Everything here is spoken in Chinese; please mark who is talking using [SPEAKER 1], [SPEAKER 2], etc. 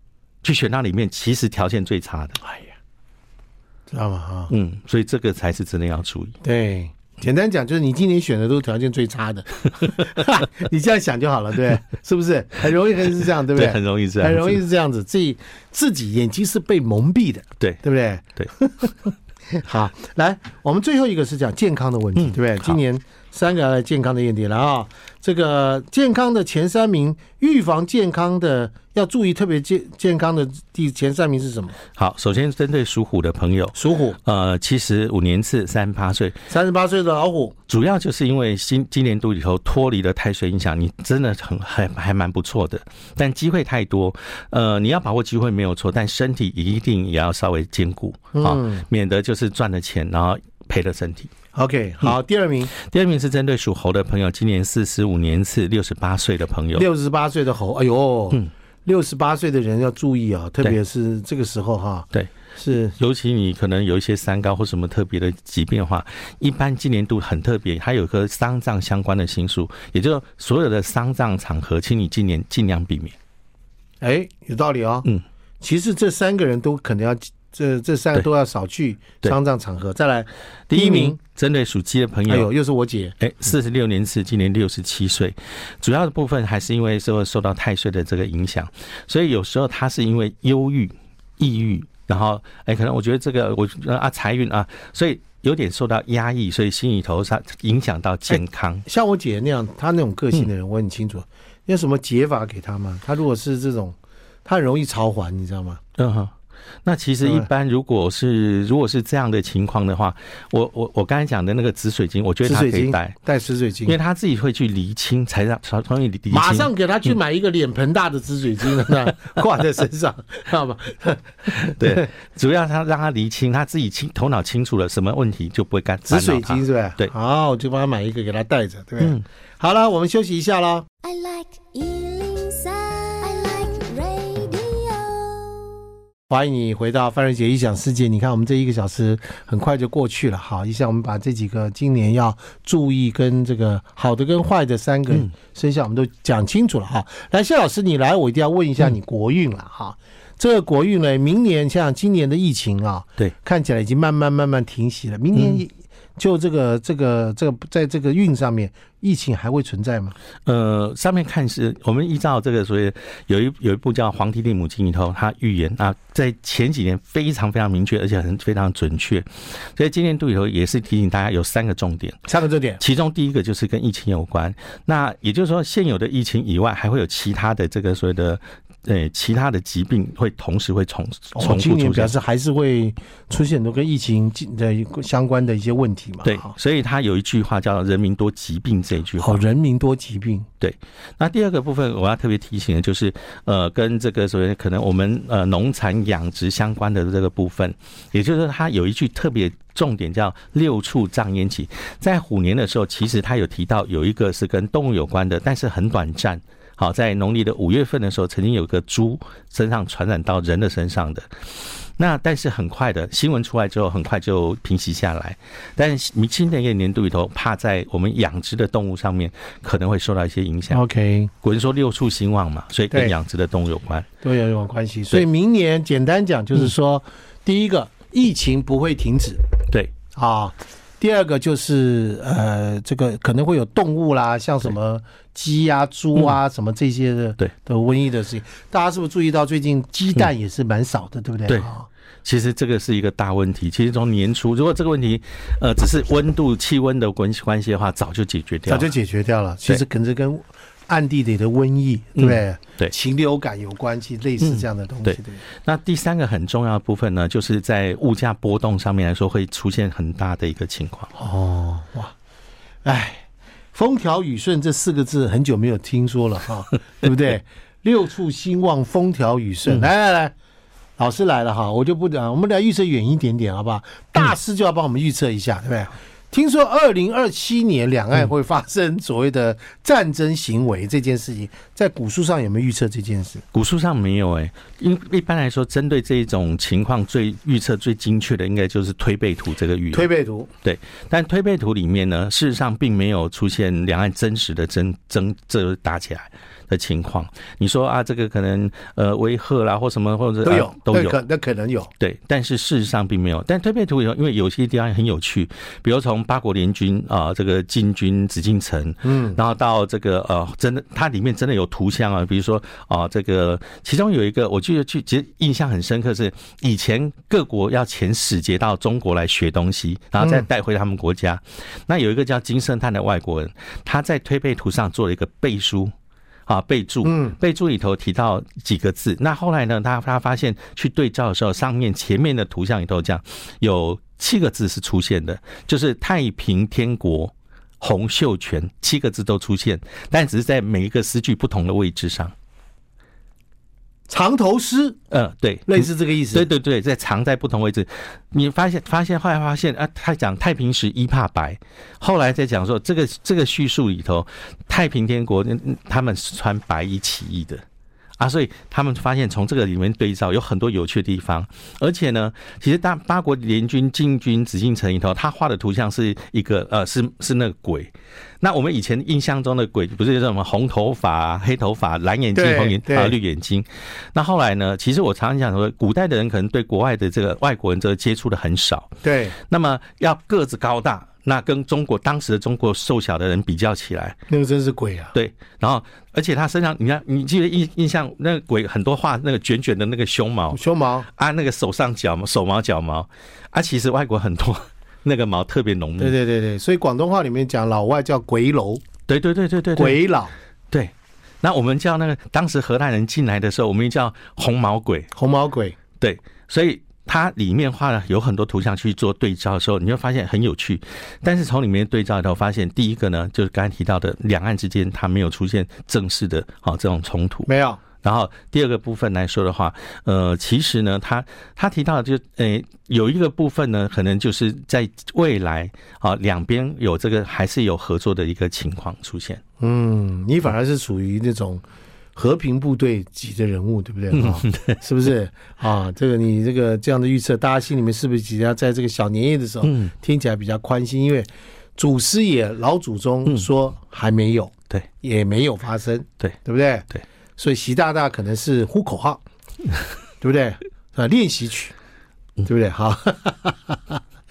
[SPEAKER 1] 去选到里面其实条件最差的。哎呀，
[SPEAKER 2] 知道吗？啊，
[SPEAKER 1] 嗯，所以这个才是真的要注意。
[SPEAKER 2] 对，简单讲就是你今年选的都是条件最差 的，你这样想就好了，对，是不是？很容易很是这样，对不对？
[SPEAKER 1] 很容易这 样
[SPEAKER 2] 很
[SPEAKER 1] 子，
[SPEAKER 2] 容易是这样子，自己自己眼睛是被蒙蔽的，
[SPEAKER 1] 对
[SPEAKER 2] 对不对？
[SPEAKER 1] 对。
[SPEAKER 2] 好，来，我们最后一个是讲健康的问题，
[SPEAKER 1] 嗯
[SPEAKER 2] 对不对？
[SPEAKER 1] 好
[SPEAKER 2] 今年三个来健康的问题了啊。这个健康的前三名，预防健康的要注意特别健健康的第前三名是什么？
[SPEAKER 1] 好，首先针对属虎的朋友，
[SPEAKER 2] 属虎，
[SPEAKER 1] 呃，七十五年次三八岁，
[SPEAKER 2] 三十八岁的老虎，
[SPEAKER 1] 主要就是因为新今年度里头脱离了太岁影响，你真的很还还蛮不错的，但机会太多，呃，你要把握机会没有错，但身体一定也要稍微兼顾
[SPEAKER 2] 嗯
[SPEAKER 1] 啊，免得就是赚了钱然后赔了身体。
[SPEAKER 2] OK，好，
[SPEAKER 1] 嗯
[SPEAKER 2] 第二名
[SPEAKER 1] 第二名是针对属猴的朋友，今年四十五年次六十八岁的朋友，
[SPEAKER 2] 六十八岁的猴，哎呦，六十八岁的人要注意啊，特
[SPEAKER 1] 嗯对
[SPEAKER 2] 别是这个时候哈，
[SPEAKER 1] 对。
[SPEAKER 2] 是
[SPEAKER 1] 尤其你可能有一些三高或什么特别的疾病的话，一般今年度很特别，它有个丧葬相关的新数，也就是所有的丧葬场合，请你今年尽量避免。
[SPEAKER 2] 哎，有道理哦。
[SPEAKER 1] 嗯，
[SPEAKER 2] 其实这三个人都可能要，这这三个
[SPEAKER 1] 对
[SPEAKER 2] 都要少去
[SPEAKER 1] 对
[SPEAKER 2] 丧葬场合。再来，
[SPEAKER 1] 第
[SPEAKER 2] 第一
[SPEAKER 1] 一
[SPEAKER 2] 名
[SPEAKER 1] 名针对属鸡的朋
[SPEAKER 2] 哎呦，
[SPEAKER 1] 友，
[SPEAKER 2] 又是我姐，
[SPEAKER 1] 哎，四十六年次，今年六十七岁，主要的部分还是因为受受到太岁的这个影响，所以有时候他是因为忧郁、抑郁。然后哎，可能我觉得这个我呃啊财运啊，所以有点受到压抑，所以心里头它影响到健康。
[SPEAKER 2] 像我姐那样，她那种个性的人，我很清楚。有什么解法给她吗？她如果是这种，她很容易超还，你知道吗？
[SPEAKER 1] 嗯哼。那其实一般，如果是如果是这样的情况的话，我我我刚才讲的那个紫水晶，我觉
[SPEAKER 2] 紫
[SPEAKER 1] 得它可
[SPEAKER 2] 水
[SPEAKER 1] 以
[SPEAKER 2] 晶
[SPEAKER 1] 带，
[SPEAKER 2] 带紫水晶
[SPEAKER 1] 因为，他自己会去厘清，才让才从理厘清。
[SPEAKER 2] 马上给她去买一个脸盆大的紫水晶，让她挂在身上，知道吗？
[SPEAKER 1] 对，主要他让他厘清，他自己清头脑清楚了，什么问题就不会干
[SPEAKER 2] 紫
[SPEAKER 1] 烦
[SPEAKER 2] 水
[SPEAKER 1] 恼他
[SPEAKER 2] 晶。是不是？
[SPEAKER 1] 对
[SPEAKER 2] 好，我就帮她买一个给她带着，对不对？
[SPEAKER 1] 嗯
[SPEAKER 2] 好了，我们休息一下喽。
[SPEAKER 3] I like Ealing Sound. I like radio.
[SPEAKER 2] 欢迎你回到范瑞杰异想世界。你看，我们这一个小时很快就过去了。好，一下我们把这几个今年要注意跟这个好的跟坏的三个
[SPEAKER 1] 嗯
[SPEAKER 2] 生肖，我们都讲清楚了哈。来，谢老师，你来，我一定要问一下你国运了哈。这个国运呢，明年像今年的疫情啊，
[SPEAKER 1] 对，
[SPEAKER 2] 看起来已经慢慢慢慢停息了。明年就这个这个这个在这个运上面，疫情还会存在吗？
[SPEAKER 1] 呃，上面看是我们依照这个，所以有一有一部叫《黄帝内母经》里头，它预言啊，在前几年非常非常明确，而且很非常准确。所以今年度里头也是提醒大家有三个重点。
[SPEAKER 2] 三个重点，
[SPEAKER 1] 其中第一个就是跟疫情有关。那也就是说，现有的疫情以外，还会有其他的这个所谓的呃其他的疾病会同时会重
[SPEAKER 2] 哦，
[SPEAKER 1] 重
[SPEAKER 2] 今
[SPEAKER 1] 复
[SPEAKER 2] 年
[SPEAKER 1] 出
[SPEAKER 2] 表
[SPEAKER 1] 现。
[SPEAKER 2] 示还是会出现很多跟疫情进的相关的一些问题嘛？
[SPEAKER 1] 对
[SPEAKER 2] 哈，
[SPEAKER 1] 所以他有一句话叫“人民多疾病”这一句
[SPEAKER 2] 好，
[SPEAKER 1] 话。
[SPEAKER 2] 人民多疾病，
[SPEAKER 1] 那第二个部分我要特别提醒的就是，呃，跟这个所谓可能我们呃农产养殖相关的这个部分，也就是说它有一句特别重点叫“六畜障烟起”。在虎年的时候，其实它有提到有一个是跟动物有关的，但是很短暂。好，在农历的五月份的时候，曾经有个猪身上传染到人的身上的。那但是很快的新闻出来之后，很快就平息下来。但是新的一个年度里头，怕在我们养殖的动物上面可能会受到一些影响。
[SPEAKER 2] OK，
[SPEAKER 1] 古人说六畜兴旺嘛，所以跟
[SPEAKER 2] 对
[SPEAKER 1] 养殖的动物有关。
[SPEAKER 2] 都有有关系。所以明年简单讲就是说，
[SPEAKER 1] 嗯
[SPEAKER 2] 第一个疫情不会停止
[SPEAKER 1] 对，
[SPEAKER 2] 啊，第二个就是呃，这个可能会有动物啦，像什么鸡呀、猪啊、什么这些的
[SPEAKER 1] 嗯对嗯
[SPEAKER 2] 的瘟疫的事情，大家是不是注意到最近鸡蛋也是蛮少的，对不对？
[SPEAKER 1] 对
[SPEAKER 2] 啊
[SPEAKER 1] 其实这个是一个大问题。其实从年初，如果这个问题，呃，只是温度、气温的关关系的话，早就解决掉
[SPEAKER 2] 早
[SPEAKER 1] 了。
[SPEAKER 2] 就解决掉了。其实可能是跟暗地里的瘟疫，对不对？
[SPEAKER 1] 嗯对
[SPEAKER 2] 禽流感有关系，类似这样的东西。
[SPEAKER 1] 对
[SPEAKER 2] 不
[SPEAKER 1] 那第三个很重要的部分呢，就是在物价波动上面来说，会出现很大的一个情况。
[SPEAKER 2] 哦，哇，哎，风调雨顺这四个字很久没有听说了 哈，对不对？六畜兴旺，风调雨
[SPEAKER 1] 嗯
[SPEAKER 2] 顺。来来来，老师来了哈，我就不讲，我们来预测远一点点，好不
[SPEAKER 1] 嗯
[SPEAKER 2] 好？大师就要帮我们预测一下，对不对？听说二零二七年两岸会发生所谓的战争行为这件事情，在古书上有没有预测这件事？
[SPEAKER 1] 古书上没有哎、因一般来说，针对这种情况，最预测最精确的应该就是推背图这个预言
[SPEAKER 2] 推。背图
[SPEAKER 1] 但推背图里面呢，事实上并没有出现两岸真实的争争这打起来的情况。你说啊，这个可能呃威吓啦，或什么，或者
[SPEAKER 2] 都
[SPEAKER 1] 啊
[SPEAKER 2] 有，
[SPEAKER 1] 都
[SPEAKER 2] 那
[SPEAKER 1] 有，
[SPEAKER 2] 可那可能有。
[SPEAKER 1] 对，但是事实上并没有。但推背图有，因为有些地方很有趣，比如从八国联军啊、这个进军紫禁城，
[SPEAKER 2] 嗯，
[SPEAKER 1] 然后到这个呃，真的它里面真的有图像啊，比如说啊、这个其中有一个，我记得去其实印象很深刻是以前各国要遣使节到中国来学东西，然后再
[SPEAKER 2] 嗯
[SPEAKER 1] 带回他们国家。那有一个叫金圣叹的外国人，他在推背图上做了一个背书。啊，备注，
[SPEAKER 2] 嗯，
[SPEAKER 1] 备注里头提到几个字。那后来呢，他他发现去对照的时候，上面前面的图像里头讲有七个字是出现的，就是太平天国洪秀全七个字都出现，但只是在每一个诗句不同的位置上。
[SPEAKER 2] 长头诗
[SPEAKER 1] 呃，对，
[SPEAKER 2] 类似这个意思。
[SPEAKER 1] 对对对，在藏在不同位置，你发现发现后来发现啊，他讲太平时一怕白，后来在讲说这个这个叙述里头，太平天国嗯嗯他们是穿白衣起义的。啊，所以他们发现从这个里面对照有很多有趣的地方，而且呢，其实大八国联军进军紫禁城里头，他画的图像是一个呃，是是那个鬼。那我们以前印象中的鬼不是有什么红头发、啊黑头发、蓝眼睛、
[SPEAKER 2] 对
[SPEAKER 1] 红眼
[SPEAKER 2] 对
[SPEAKER 1] 啊、绿眼睛，那后来呢？其实我常常讲说，古代的人可能对国外的这个外国人这个接触的很少，
[SPEAKER 2] 对，
[SPEAKER 1] 那么要个子高大，那跟中国当时的中国瘦小的人比较起来，
[SPEAKER 2] 那个真是鬼啊！
[SPEAKER 1] 对，然后而且他身上，你看，你记得印印象那个鬼很多画那个卷卷的那个胸毛
[SPEAKER 2] 胸毛，
[SPEAKER 1] 啊，那个手上脚毛手毛脚毛啊，其实外国很多那个毛特别浓密
[SPEAKER 2] 对，对对对，所以广东话里面讲老外叫鬼楼、
[SPEAKER 1] 对对对对对对，
[SPEAKER 2] 鬼佬、
[SPEAKER 1] 对。那我们叫那个当时荷兰人进来的时候，我们叫红毛鬼，
[SPEAKER 2] 红毛鬼。
[SPEAKER 1] 对，所以它里面画了有很多图像去做对照的时候，你会发现很有趣。但是从里面对照里头发现，第一个呢，就是刚才提到的两岸之间它没有出现正式的啊、这种冲突。
[SPEAKER 2] 没有，
[SPEAKER 1] 然后第二个部分来说的话，呃，其实呢，他他提到的就诶、有一个部分呢，可能就是在未来啊两边有这个还是有合作的一个情况出现。
[SPEAKER 2] 嗯，你反而是属于那种和平部队级的人物，对不对？
[SPEAKER 1] 嗯
[SPEAKER 2] 哦、是不 是啊？这个你这个这样的预测，大家心里面是不是只要在这个小年夜的时候、
[SPEAKER 1] 嗯
[SPEAKER 2] 听起来比较宽心？因为祖师爷老祖宗
[SPEAKER 1] 嗯
[SPEAKER 2] 说还没有，
[SPEAKER 1] 对，
[SPEAKER 2] 也没有发生，
[SPEAKER 1] 对，
[SPEAKER 2] 对不对？
[SPEAKER 1] 对，
[SPEAKER 2] 所以习大大可能是呼口号， 对不对？啊，练习曲，
[SPEAKER 1] 嗯
[SPEAKER 2] 对不对？好。